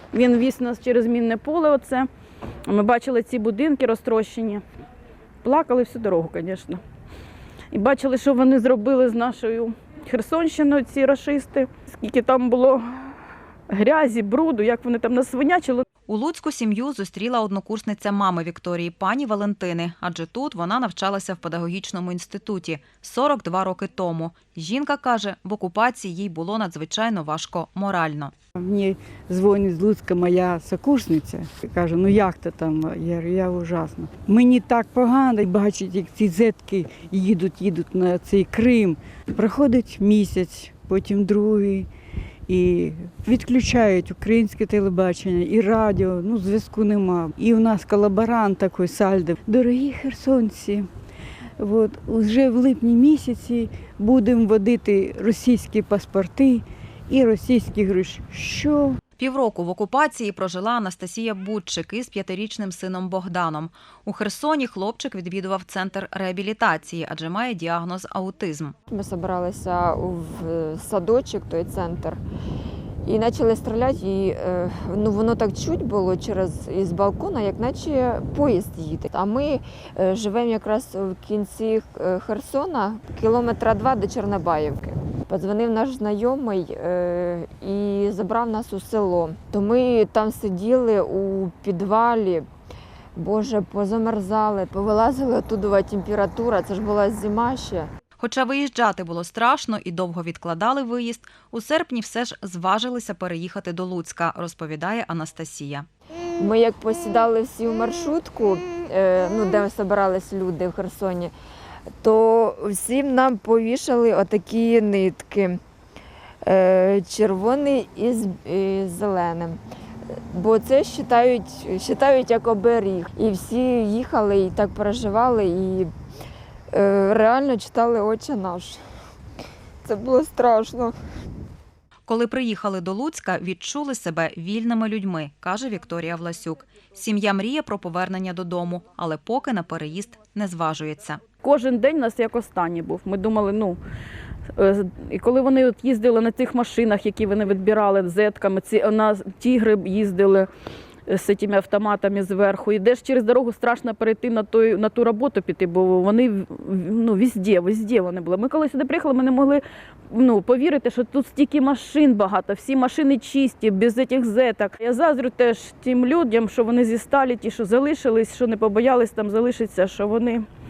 Він віз нас через мінне поле. Оце ми бачили ці будинки розтрощені. Плакали всю дорогу, звісно. І бачили, що вони зробили з нашою Херсонщиною, ці рашисти. Скільки там було грязі, бруду, як вони там нас свинячили. У Луцьку сім'ю зустріла однокурсниця мами Вікторії, пані Валентини, адже тут вона навчалася в педагогічному інституті 42 роки тому. Жінка каже, в окупації їй було надзвичайно важко морально. Мені дзвонить з Луцька моя сокурсниця і каже, ну як ти там? Я говорю, я ужасно. Мені так погано, бачить, як ці зетки їдуть, їдуть на цей Крим. Проходить місяць, потім другий. І відключають українське телебачення і радіо, ну зв'язку нема. І у нас колаборант такий сальдив. Дорогі херсонці, от, вже в липні місяці будемо водити російські паспорти і російські гроші. Що? Півроку в окупації прожила Анастасія Будчик із п'ятирічним сином Богданом. У Херсоні хлопчик відвідував центр реабілітації, адже має діагноз аутизм. Ми збиралися в садочок, той центр, і почали стріляти. І е, ну, воно так чуть було через із балкона, як наче поїзд їде. А ми е, живемо якраз в кінці е, Херсона, кілометра два до Чорнобаївки. Подзвонив наш знайомий е, і забрав нас у село. То ми там сиділи у підвалі. Боже, позамерзали, повилазили оттуда температура. Це ж була зима ще. Хоча виїжджати було страшно і довго відкладали виїзд, у серпні все ж зважилися переїхати до Луцька, розповідає Анастасія. Ми як посідали всі в маршрутку, е, ну, де збирались люди в Херсоні, то всім нам повішали отакі нитки. е, Червоний і з і з зеленим. Бо це вважають, вважають як оберіг. І всі їхали і так переживали, і е, реально читали Отче наш. Це було страшно. Коли приїхали до Луцька, відчули себе вільними людьми, каже Вікторія Власюк. Сім'я мріє про повернення додому, але поки на переїзд не зважується. Кожен день у нас як останній був. Ми думали, ну. е, І коли вони от їздили на цих машинах, які вони відбирали зетками, ці на тігри їздили е, з цими автоматами зверху. Ідеш через дорогу, страшно перейти на той на ту роботу піти, бо вони ну, везде, везде вони були. Ми коли сюди приїхали, ми не могли ну, повірити, що тут стільки машин багато, всі машини чисті, без цих зеток. Я заздрю теж тим людям, що вони зі сталі, ті, що залишились, що не побоялись там залишитися, що вони